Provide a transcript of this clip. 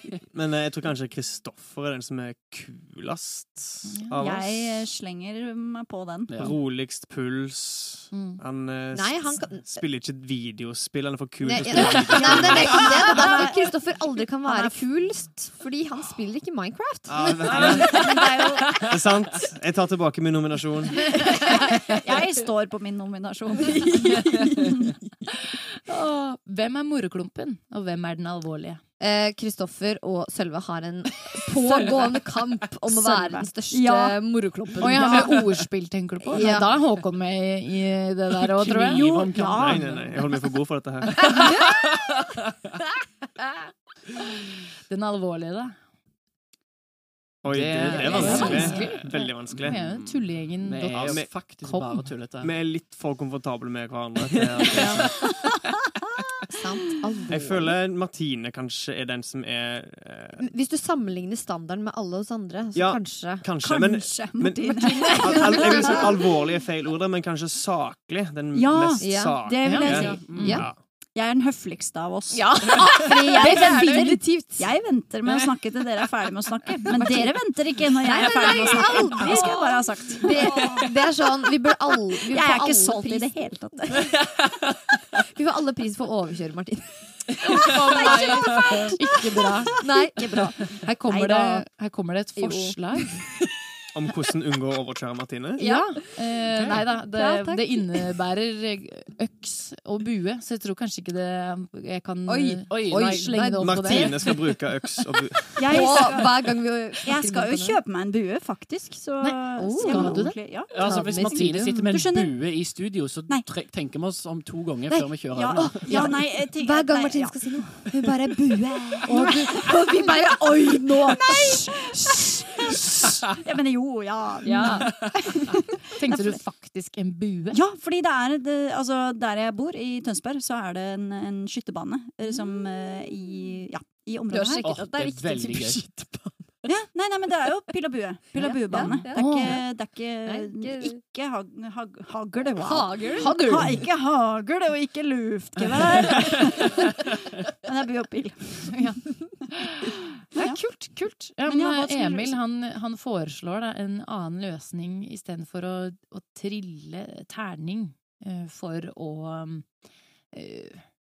Men eh, jeg tror kanskje Kristoffer er den som er kulest av oss. Jeg eh, slenger meg på den. Ja. Roligst puls. Mm. Han, eh, Nei, han kan- spiller ikke videospill. Han er for kul til å spille videospill. det er er derfor Kristoffer aldri kan være kulest. Fordi han spiller ikke Minecraft. Ja, det er jo det er sant. Jeg tar tilbake min nominasjon. Jeg står på min nominasjon. Hvem er moroklumpen, og hvem er den alvorlige? Eh, Kristoffer og Sølve har en pågående kamp om å være den største Ja. moroklumpen. jeg har med ordspill, tenker du på? Ja. Da er Håkon med i, i det der òg, tror jeg. Jo, ja. Nei, nei, nei. Jeg holder meg for god for dette her. Den alvorlige, da. Oi, det, det er Det er vanskelig. vanskelig. Veldig Vi vanskelig. er tullegjengen. Vi er men- faktisk bare tullete. Vi er litt for komfortable med hverandre. Til at det er sånn. Sant. Alvorlig. jeg føler Martine kanskje er den som er eh, Hvis du sammenligner standarden med alle oss andre, så Ja. kanskje Kanskje, men Kanskje, men- Martine. al, al, Jeg vil si alvorlig er feil ord, men kanskje saklig. Den Ja, mest ja, saklige. det vil jeg si. Mm. Ja. Jeg er den høfligste av oss. Ja, Fordi jeg venter, jeg venter med å snakke til dere er ferdig med å snakke. Men dere venter ikke når jeg er ferdig med å snakke. Det skal jeg bare ha sagt. Det, det er sånn Vi bør alle vi Jeg er ikke solgt i det hele tatt. Vi får alle pris for å overkjøre Martin. ikke bra. Nei. Ikke bra. Her kommer, det, her kommer det et forslag. Om hvordan unngå å overkjøre Martine. Ja. Eh, nei da, det, Ja, det innebærer øks og bue, så jeg tror kanskje ikke det Jeg kan Oi, Oi, Oi, nei, slenge det opp på det. Martine skal bruke øks og bue. Jeg skal, hver gang vi jeg skal jo kjøpe meg en bue, faktisk. Så Nei, oh, skal du det? Ja. Ja, altså, hvis Martine sitter med en bue i studio, så Nei. tre tenker vi oss om to ganger Nei. før vi kjører Ja, over. ja, nei, tenker- Hver gang nei, Martine ja. skal si noe, hun bare bue. Og, og vi bare Oi, nå! Nei! Jeg mener jo, ja. Ja. Tenkte du faktisk en bue? Ja, fordi det er det, altså, Der jeg bor, i Tønsberg, så er det en, en skyttebane eh, som eh, i, ja, i området her. Åh, det er veldig gøy. Ja, nei, nei, men det er jo pil og bue. Pil og buebane. Det er ikke, det er ikke, ikke- hag, hag, hagl. Wow. Hager. Ha, ikke hagl og ikke luftgevær. Men det er bue og pil. Ja. er kult, kult. Men eh, Emil han, han foreslår da en annen løsning istedenfor å, å trille terning eh, for å eh,